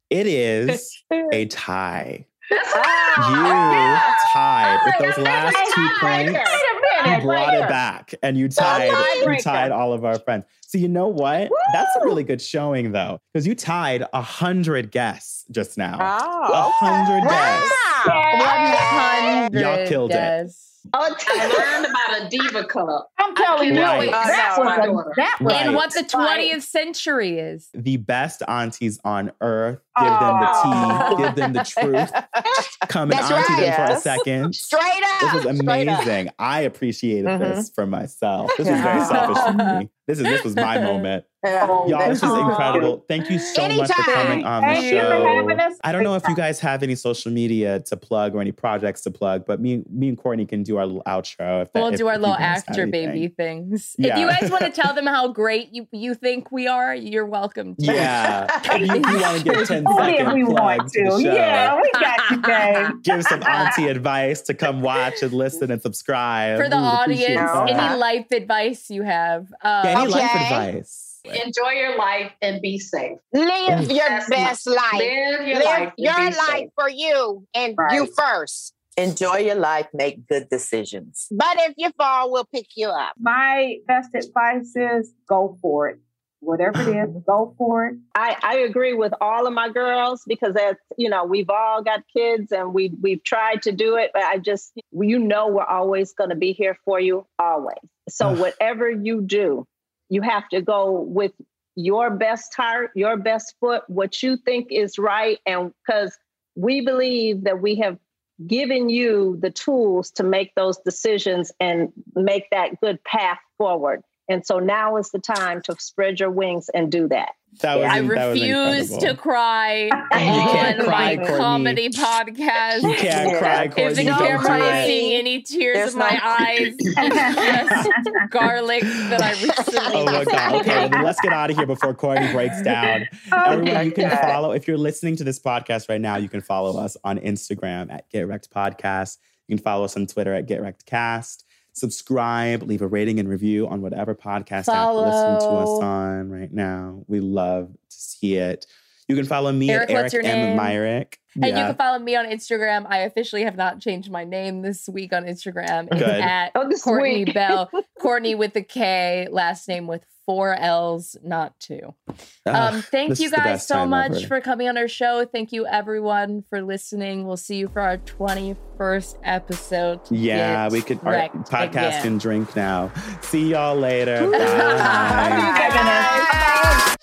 It is a tie. Ah. Oh, You tied with those last two points. You brought it back and you Oh, tied you tiebreaker. tied all of our friends. So you know what? That's a really good showing though. Because you tied a hundred guests just now. A Oh, hundred guests. Wow. Y'all killed it. Oh, I t- learned about a diva cup. I'm telling you, Right. that Oh, no, my was daughter. a, that was Right. And what the 20th century is. The best aunties on earth. Give them the Oh. tea. Give them the truth. Come and That's auntie right. them for a Yes. second. straight This up. was Straight up. amazing. I appreciated Mhm. this for myself. This was very Yeah. selfish of me. This is this was my moment. yeah. Y'all, this was Aw. incredible. Thank you so much for Anytime. coming on the Thank you for having show. us. I don't know if you guys have any social media to plug or any projects to plug, but me, me and Courtney can do our little outro. If that- We'll if- do our if you little guys have actor anything. baby things. Yeah. If you guys want to tell them how great you, you think we are, you're welcome to. Yeah, if you, want to give ten Only if second we plug want to to. the show. Yeah, we got you, babe. Give some auntie advice to come watch and listen and subscribe For the We would appreciate audience, that. any that. life advice you have. Um, Yeah, any life Okay. advice. Enjoy your life and be safe. Live your That's my- best life. Live your life. Live and your be life safe. for you and Right. you first. Enjoy your life. Make good decisions. But if you fall, we'll pick you up. My best advice is go for it. Whatever it is, go for it. I, I agree with all of my girls because as you know, we've all got kids and we we've tried to do it, but I just you know we're always gonna be here for you always. So Ugh. whatever you do, you have to go with your best heart, your best foot, what you think is right, and because we believe that we have given you the tools to make those decisions and make that good path forward. And so now is the time to spread your wings and do that. That was I that was refuse incredible. to cry can't on my cry, Courtney. comedy podcast. You can't cry, If Courtney. the don't camera cry. is seeing any tears There's in my no- eyes, it's just garlic that I recently. Oh my god. Okay, well, then let's get out of here before Courtney breaks down. Oh, Everyone, you can God. follow if you're listening to this podcast right now, you can follow us on Instagram at Get Wrecked Podcast. You can follow us on Twitter at Get Wrecked Cast. Subscribe, leave a rating and review on whatever podcast app you listen to us Follow. on right now. We love to see it. You can follow me Eric, at Eric what's your M. name? Myrick. And you can follow me on Instagram. I officially have not changed my name this week on Instagram. It's Good. at Oh, this Courtney week. Bell. Courtney with a K, last name with four L's, not two. Ugh, Um, thank this you is the guys best so time much ever. for coming on our show. Thank you everyone for listening. We'll see you for our 21st episode. Yeah, Get we could our wrecked podcast again. and drink now. See y'all later. Bye. Bye. Bye.